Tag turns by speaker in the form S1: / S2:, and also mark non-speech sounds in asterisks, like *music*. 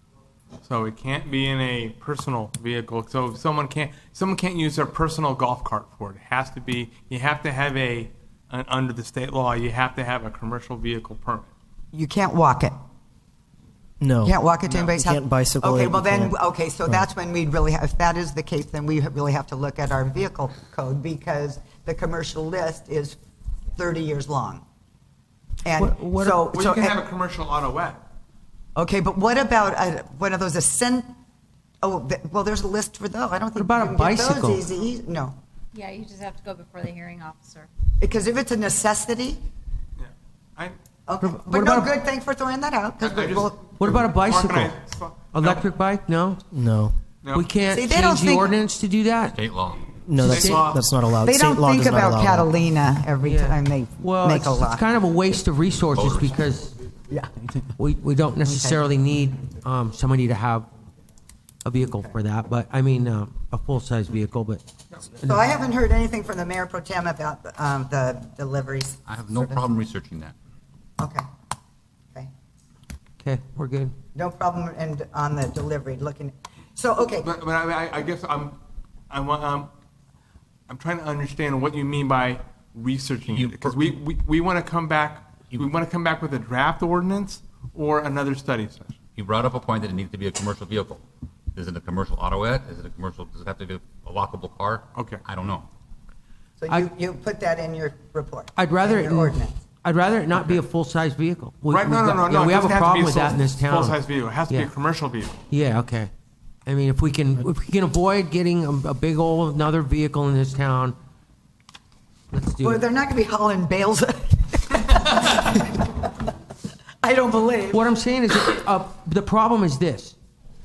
S1: So it can't be in a personal vehicle. So if someone can't someone can't use their personal golf cart for it. It has to be you have to have a an, under the state law you have to have a commercial vehicle permit.
S2: You can't walk it.
S3: No.
S2: You can't walk it to
S3: No.
S2: anybody's
S3: You
S2: house?
S3: can't bicycle it,
S2: Okay,
S3: you
S2: well then,
S3: can't-
S2: okay, so
S3: Right.
S2: that's when we'd really, have- if that is the case, then we really have to look at our vehicle code because the commercial list is 30 years long. And
S4: What- what-
S2: so.
S1: Well,
S2: so-
S1: you can
S3: eh,
S1: have a commercial auto app.
S2: Okay, but what about uh, one of those ascent? Oh, th- well, there's a list for those. I don't think
S4: about
S2: you can
S4: a
S2: get those
S4: bicycle?
S2: easy- easy. e, No,
S5: Yeah, you just have to go before the hearing officer.
S2: because if it's a necessity,
S1: Yeah. I,
S2: okay.
S4: What
S2: But no,
S4: about-
S2: good. Thank for throwing that out.
S1: I, I
S2: Because
S1: just-
S2: we'll,
S4: What about a bicycle?
S1: Organized- no.
S4: Electric bike? No,
S3: No.
S1: No.
S4: we can't
S2: See, they don't
S4: change the
S2: think-
S4: ordinance to do that.
S6: State law.
S3: No, that's,
S1: State law.
S3: that's not allowed.
S2: they
S3: State
S2: don't
S3: law
S2: think
S3: does not
S2: about
S3: allow that.
S2: Catalina every
S4: Yeah.
S2: time they
S4: well,
S2: make
S4: it's,
S2: a
S4: it's
S2: law.
S4: kind of a waste of resources
S6: Voters.
S4: because
S2: yeah. *laughs*
S4: we, we don't necessarily need um, somebody to have a vehicle for that, but I mean uh, a full size vehicle, but.
S2: So I haven't heard anything from the mayor pro tem about um, the deliveries.
S6: I have no
S2: service.
S6: problem researching that.
S2: Okay. Okay.
S4: Okay, we're good.
S2: No problem. And on the delivery, looking. So okay.
S1: But, but I, I- I guess I'm, I'm, um, I'm trying to understand what you mean by researching
S6: You
S1: it, because
S6: per-
S1: we, we, we want to come back, we want to come back with a draft ordinance or another study session.
S6: You brought up a point that it needs to be a commercial vehicle. Is it a commercial autoette? Is it a commercial, does it have to be a lockable car?
S1: Okay.
S6: I don't know.
S2: So
S4: I-
S2: you, you put that in your report.
S4: I'd rather
S2: in
S4: it,
S2: your ordinance.
S4: I'd rather it not be a full size vehicle. We,
S1: Right,
S4: we've
S1: no, no,
S4: got-
S1: no,
S4: yeah,
S1: no. it
S4: we have a
S1: doesn't to be
S4: problem with that in this town.
S1: Full-size vehicle, it has to be
S4: Yeah.
S1: a commercial vehicle.
S4: Yeah, okay. I mean, if we can, if we can avoid getting a, a big old another vehicle in this town, let's do
S2: Well,
S4: it.
S2: they're not going to be hauling bales.
S4: *laughs*
S2: *laughs* I don't believe.
S4: What I'm saying is, uh, the problem is this: